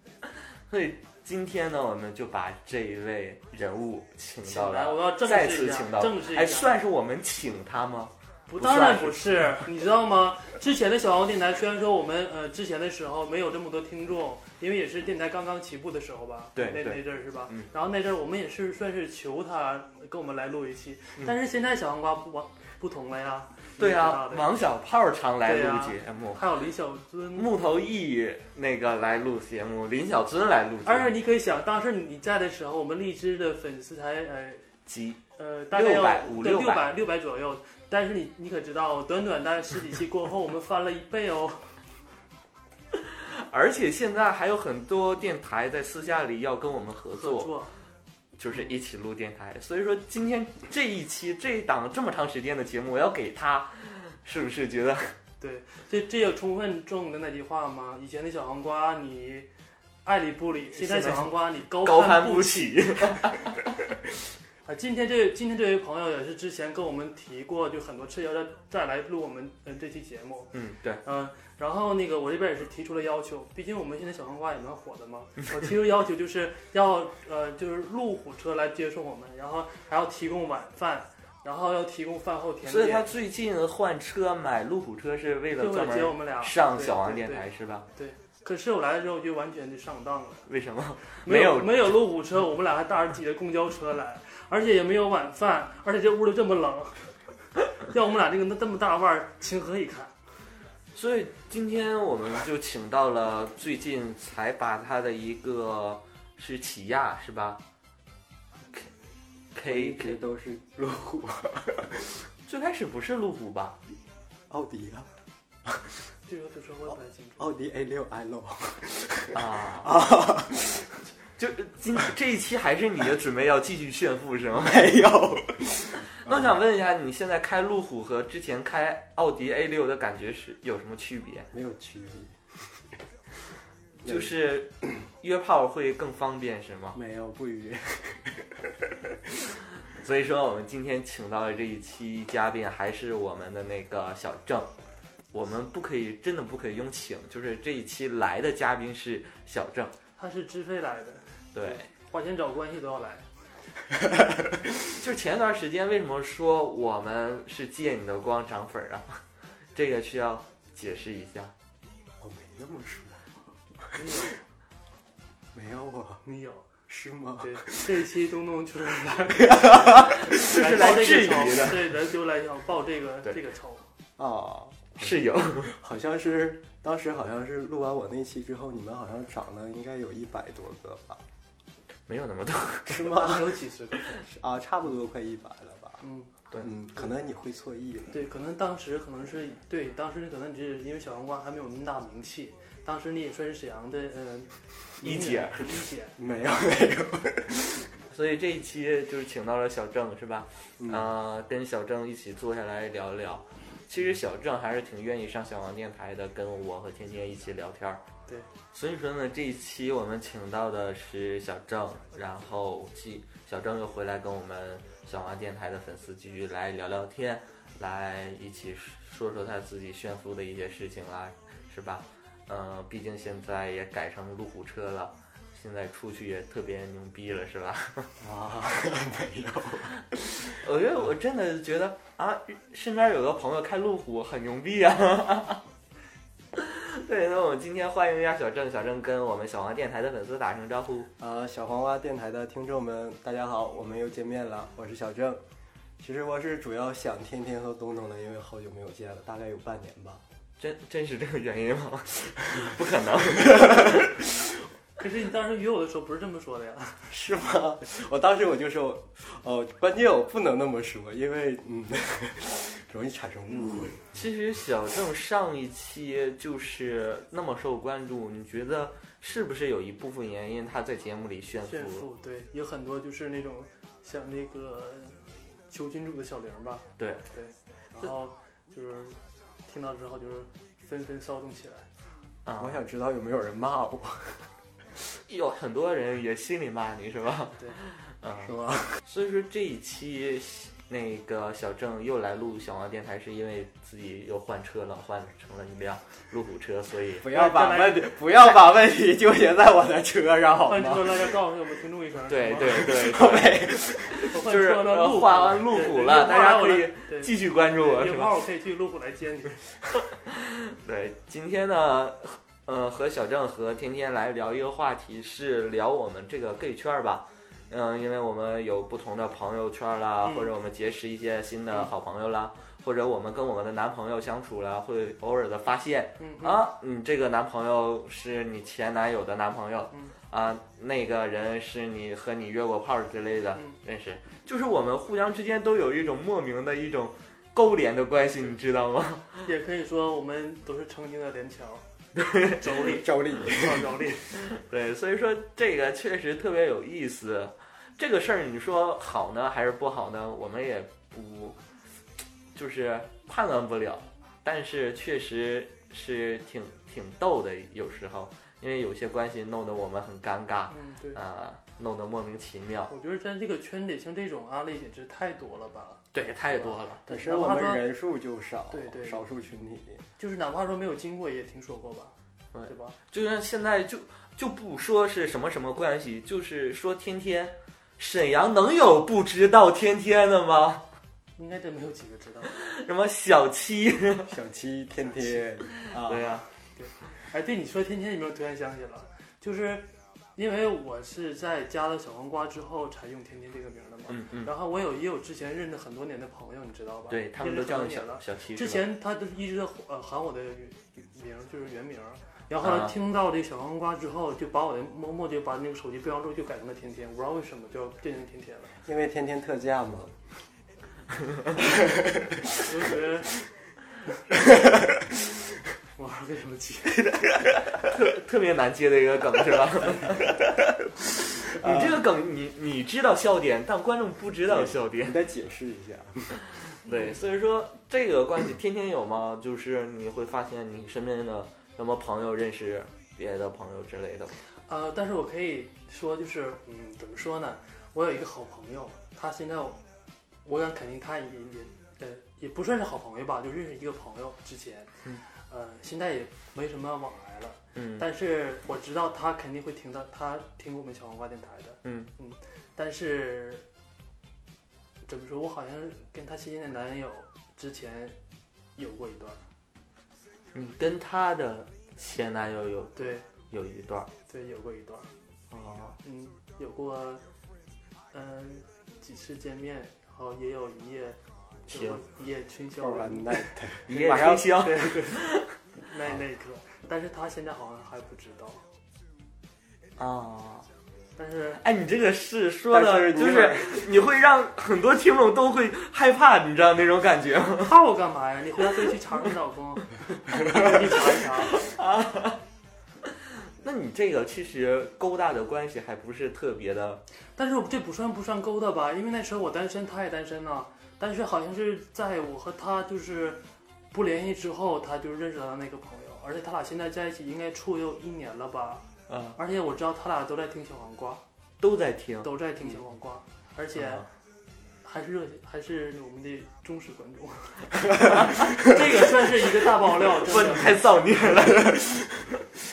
所以今天呢，我们就把这一位人物请请到来，我要了，正再式一次下请到，正式一下。哎，算是我们请他吗？不，不当然算 不是，你知道吗？之前的小黄电台，虽然说我们呃之前的时候没有这么多听众，因为也是电台刚刚起步的时候吧，对那对那阵儿是吧？嗯然后那阵儿我们也是算是求他跟我们来录一期，但是现在小黄瓜不完不同了呀，嗯对你啊知道，的王小炮常来录对啊节目，还有李小尊，木头毅那个来录节目，林小尊来录节目，而且你可以想，当时你在的时候，我们荔枝的粉丝才呃集呃，大概要600五对600六百六百左右。但是你你可知道，短短大概十几期过后，我们翻了一倍哦。而且现在还有很多电台在私下里要跟我们合合作，作，就是一起录电台。所以说今天这一期这一档这么长时间的节目，我要给他，是不是觉得对，这这有充分证明那句话吗？以前的小黄瓜你爱理不理，现在小黄瓜你高高攀攀不不起起？啊！今天这今天这位朋友也是之前跟我们提过，就很多次要再再来录我们嗯这期节目，嗯，对。嗯，然后那个我这边也是提出了要求，毕竟我们现在小黄瓜也蛮火 的嘛，我提出要求就是要呃就是路虎车来接送我们，然后还要提供晚饭，然后要提供饭后甜所以他点，最近换车买路虎车是为了就为专了接我门们俩上小王电对对对台是吧？对可是我来了之后就完全就上当了，为什么？没没有没有路虎车，我们俩还搭着挤着公交车来，而且也没有晚饭，而且这屋里这么冷，要我们俩这个那这么大腕儿，情何以堪？所以今天我们就请到了最近才把他的一个是起亚是吧我一？K 直 K 都是路虎、最开始不是路虎吧？奥迪啊，这个就说我也不太清楚。奥迪 A 六 L。啊， 就今这一期还是你的准备要继续炫富是吗？没有，那我想问一下，你现在开路虎和之前开奥迪 A 六的感觉是有什么区别？没有区别，就是 约炮会更方便是吗？没有不约。所以说我们今天请到的这一期嘉宾还是我们的那个小郑，我们不可以真的不可以用请，就是这一期来的嘉宾是小郑，他是自费来的，对。花钱找关系都要来。就前段时间为什么说我们是借你的光涨粉儿啊？ 这个需要解释一下。我没那么说，你有，没有啊，你有。是吗？对，这一期东东就是来， 是来来报这质个疑的仇，对，咱就来想报这个对这个仇。啊，室友，好像是当时好像是录完我那期之后，你们好像涨了应该有一百多个吧？没有那么多。 是大吗？概有几十个，啊，差不多快一百了吧？嗯，嗯，可能你会错意了。对，可能当时可能是对，当时可能只是因为小黄瓜还没有那么大名气，当时你也算是沈阳的呃一姐，一姐，没有没有，所以这一期就是请到了小郑，是吧？嗯呃，跟小郑一起坐下来聊一聊。其实小郑还是挺愿意上小王电台的，跟我和天天一起聊天儿。对，所以说呢，这一期我们请到的是小郑，然后继小郑又回来跟我们小王电台的粉丝继续来聊聊天，来一起说说他自己炫富的一些事情啦，是吧？嗯、毕竟现在也改成路虎车了，现在出去也特别牛逼了，是吧？啊，没有，我觉得我真的觉得啊，身边有个朋友开路虎很牛逼啊。 对，那我们今天欢迎一下小郑，小郑跟我们小王电台的粉丝打声招呼。呃，小黄蛙电台的听众们，大家好，我们又见面了，我是小郑。其实我是主要想天天和东东了，因为好久没有见了，大概有半年吧。 真真是这个原因吗？ 不可能。 可是你当时约我的时候不是这么说的呀？啊是吗？我当时我就说，哦，关键我不能那么说，因为嗯， 容易产生误会。其实小郑上一期就是那么受关注，你觉得是不是有一部分原因他在节目里炫富？炫富，对，有很多就是那种像那个求君主的小玲儿吧，对，对，啊然后就是听到之后就是纷纷骚动起来。嗯啊、 我想知道有没有人骂我，有很多人也心里骂你是吧？对， 嗯，是吗？所以说这一期那个小郑又来录小王电台，是因为自己又换车了，换成了一辆路虎车，所以不要把问题不要把问题纠结在我的车上好换车吗？了要告诉我们听众一声，对好对吗，对，我换就是车了，呃路虎换完路虎了，对大家可有以炮 对继续关注我，是有吧？炮我可以去路虎 来接你。对，今天呢，呃，和小郑和天天来聊一个话题，是聊我们这个 gay 圈儿吧。嗯，因为我们有不同的朋友圈儿啦，嗯或者我们结识一些新的嗯好朋友啦，或者我们跟我们的男朋友相处啦，会偶尔的发现。嗯，啊，你这个男朋友是你前男友的男朋友，嗯啊，那个人是你和你约过炮之类的嗯认识，就是我们互相之间都有一种莫名的一种勾连的关系，你知道吗？ 也可以说我们都是曾经的连桥，妯娌，周丽，妯 娌。对，所以说这个确实特别有意思。这个事儿你说好呢还是不好呢？我们也不就是判断不了，但是确实是挺挺逗的，有时候因为有些关系弄得我们很尴尬。嗯，对。呃，弄得莫名其妙。我觉得在这个圈里，像这种啊案例简直太多了吧？对，太多了。本身我哪们怕说人数就少，对对少数群体。就是哪怕说没有经过，也听说过吧？对吧？就像现在就就不说是什么什么关系，就是说天天，沈阳能有不知道天天的吗？应该真没有几个知道。什么小七？小七天天啊，对呀、哎，对你说天天有没有突然想起了？就是因为我是在加了小黄瓜之后才用天天这个名儿的嘛。嗯嗯，然后我有也有之前认识很多年的朋友，你知道吧？对他们都认识叫很多你年小了。小七是吧。之前他都一直在呃喊我的名儿，就是原名儿。然后啊呢，听到这小黄瓜之后，就把我的默默就把那个手机备忘录就改成了天天，我不知道为什么就变成天天了。因为天天特价嘛。我就觉得，我玩为什么急？特别难接的一个梗是 吧？你这个梗，你你知道笑点，但观众不知道笑点你。再解释一下，对，所以说这个关系天天有吗？就是你会发现你身边的什么朋友认识别的朋友之类的。 呃，但是我可以说，就是嗯，怎么说呢？我有一个好朋友，他现在我我敢肯定他也也呃也不算是好朋友吧，就认识一个朋友之前，嗯，呃，现在也没什么往来了。嗯但是我知道他肯定会听到，他听过我们小黄瓜电台的。嗯但是怎么说，我好像跟他现在的男友之前有过一段，你跟她的前男友有对有一段儿对，有过一段。哦，嗯，有过，嗯、几次见面，然后也有一夜，行有过一夜春宵要不的然那一夜马上清香。那那一刻，但是他现在好像还不知道，啊。但是哎，你这个是说但的，是你就一会是儿你会让很多听众都会害怕，你知道那种感觉 吗？怕我干嘛呀？你回家自己去查你老公，你查一查。那你这个其实勾搭的关系还不是特别的，但是我这不算不算勾搭吧，因为那时候我单身，他也单身呢。但是好像是在我和他就是不联系之后，他就认识了那个朋友，而且他俩现在在一起应该处有一年了吧。啊，而且我知道他俩都在听小黄瓜，都在听。嗯都在听小黄瓜，而且啊还是热心，还是我们的忠实观 众，这个算是一个大爆料，不，真你的。太造孽了，